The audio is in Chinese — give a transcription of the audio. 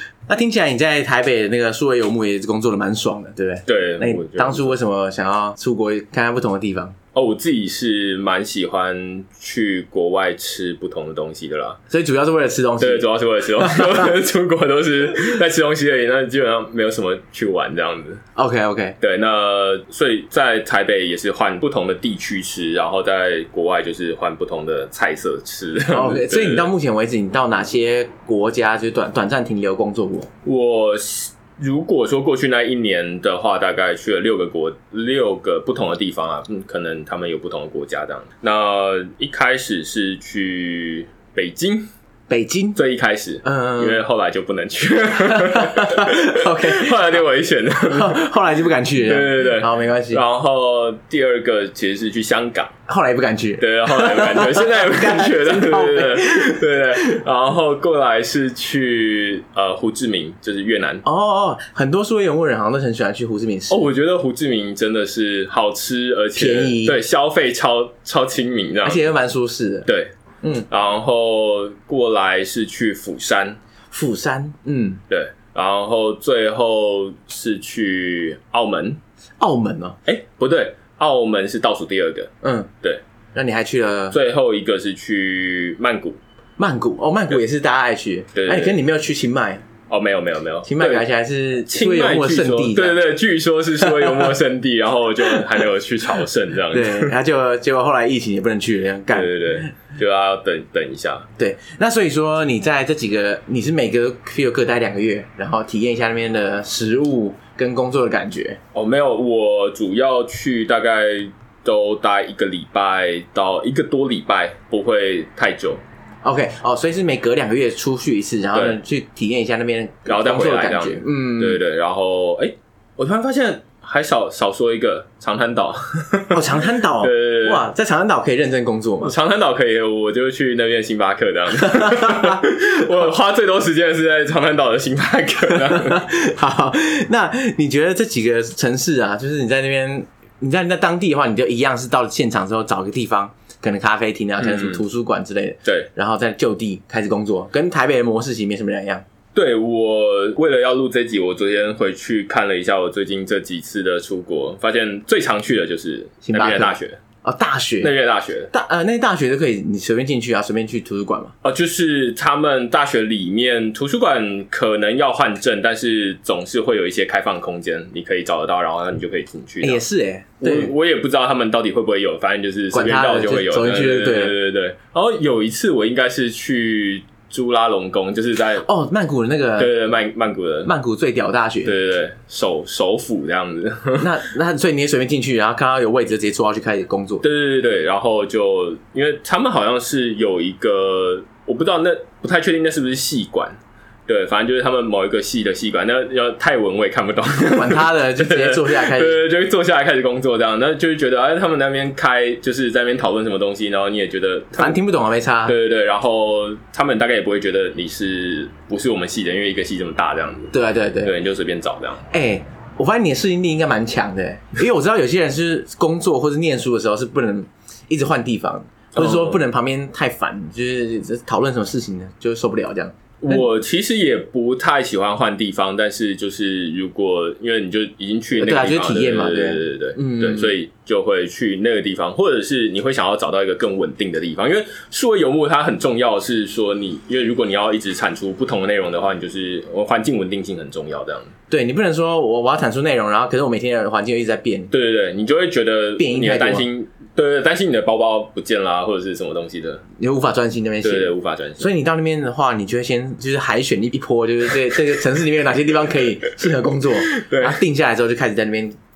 那听起来你在台北那个数位游牧也工作的蛮爽的，对不对？对，那我你觉得当初为什么想要出国看看不同的地方？哦，我自己是蛮喜欢去国外吃不同的东西的啦。所以主要是为了吃东西。对，主要是为了吃东西， 出国都是在吃东西而已，那基本上没有什么去玩这样子。 OK OK，对，那所以在台北也是换不同的地区吃，然后在国外就是换不同的菜色吃。 OK，对哦所以你到目前为止，你到哪些国家就是短短暂停留工作过？我是如果说过去那一年的话，大概去了六个国六个不同的地方啊，嗯，可能他们有不同的国家这样。那一开始是去北京，北京，最一开始， 嗯因为后来就不能去， ，OK，后来就危险了。后来就不敢去了。对对对好，没关系，然后第二个其实是去香港。后来也不敢去。对，后来有感觉，现在有感觉的，对靠北对对对对。然后过来是去呃胡志明，就是越南。哦哦，很多苏维永物人好像都很喜欢去胡志明市。哦，我觉得胡志明真的是好吃，而且便宜对消费超超亲民这样而。且又蛮舒适的，对，嗯，然后过来是去釜山，釜山，嗯，对，然后最后是去澳门。澳门哦，哎，不对，澳门是倒数第二个，嗯，对，那你还去了最后一个是去曼谷。曼谷哦，曼谷也是大家爱去，对对对哎，可是你没有去清迈，哦，没有没有没有，清迈对而且还是苏清维迈永物据圣说，地，对对，对，据说是说幽默圣地，然后我就还没有去朝圣这样 子。对，然后就结果后来疫情也不能去了，干，对对对，就要等等一下。对，那所以说你在这几个，你是每个 feel 各待两个月，然后体验一下那边的食物跟工作的感觉。哦，没有，我主要去大概都待一个礼拜到一个多礼拜，不会太久， OK，哦，所以是每隔两个月出去一次，然后呢对去体验一下那边然后再工回作的来这感样觉子。。嗯，对对对，然后哎，我突然发现还少少说一个长滩岛， 哦，长滩岛，对对对对哇，在长滩岛可以认真工作吗？ 长滩岛可以，我就去那边星巴克这样子。我花最多时间的是在长滩岛的星巴克这 样子。好，那你觉得这几个城市啊，就是你在那边，你在那当地的话，你就一样是到了现场之后找个地方，可能咖啡厅啊，可能什么嗯图书馆之类的，对，然后再就地开始工作，跟台北的模式其实没什么两样。对我为了要录这集，我昨天回去看了一下我最近这几次的出国，发现最常去的就是星巴那克边的大学，哦，大那学边的大学大呃，那大学都可以，你随便进去啊，随便去图书馆嘛。哦，就是他们大学里面图书馆可能要换证，但是总是会有一些开放空间，你可以找得到，然后你就可以进去。哎也是哎、我对，我也不知道他们到底会不会有，反正就是随便管他到的就会有。就走进去对就对了对对对。然后有一次我应该是去朱拉隆功，就是在哦，曼谷的那对个对对曼曼谷的曼谷最屌大学，对对对首首府这样子。那那所以你也随便进去，然后看到有位置就直接坐下去开始工作。对对对对，然后就因为他们好像是有一个，我不知道那不太确定那是不是系馆，对，反正就是他们某一个系的系馆，那要泰文我也看不懂，管他的，就直接坐下来开对始对，对就坐下来开始工作这样，那就是觉得哎，他们那边开就是在那边讨论什么东西，然后你也觉得反正听不懂啊，没差。对对对，然后他们大概也不会觉得你是不是我们系的，因为一个系这么大这样子，对啊，对啊对啊。对，你就随便找这样。哎、我发现你的适应力应该蛮强的、因为我知道有些人是工作或者念书的时候是不能一直换地方，哦或者说不能旁边太烦，就是讨论什么事情呢，就受不了这样。我其实也不太喜欢换地方，但是就是如果因为你就已经去那个地对啊方了，就是体验嘛对对对对对，嗯对，所以就会去那个地方，或者是你会想要找到一个更稳定的地方，因为数位游牧它很重要的是说你，因为如果你要一直产出不同的内容的话，你就是呃环境稳定性很重要，这样，对你不能说我我要产出内容，然后可是我每天的环境又一直在变。对对对，你就会觉得变音你太的多担心，对对，对担心你的包包不见啦，或者是什么东西的，你无法专心那边对对对，写。无法专心。所以你到那边的话，你就会先就是海选一一波，就是这这个城市里面有哪些地方可以适合工作， 对然后定下来之后就开始在那边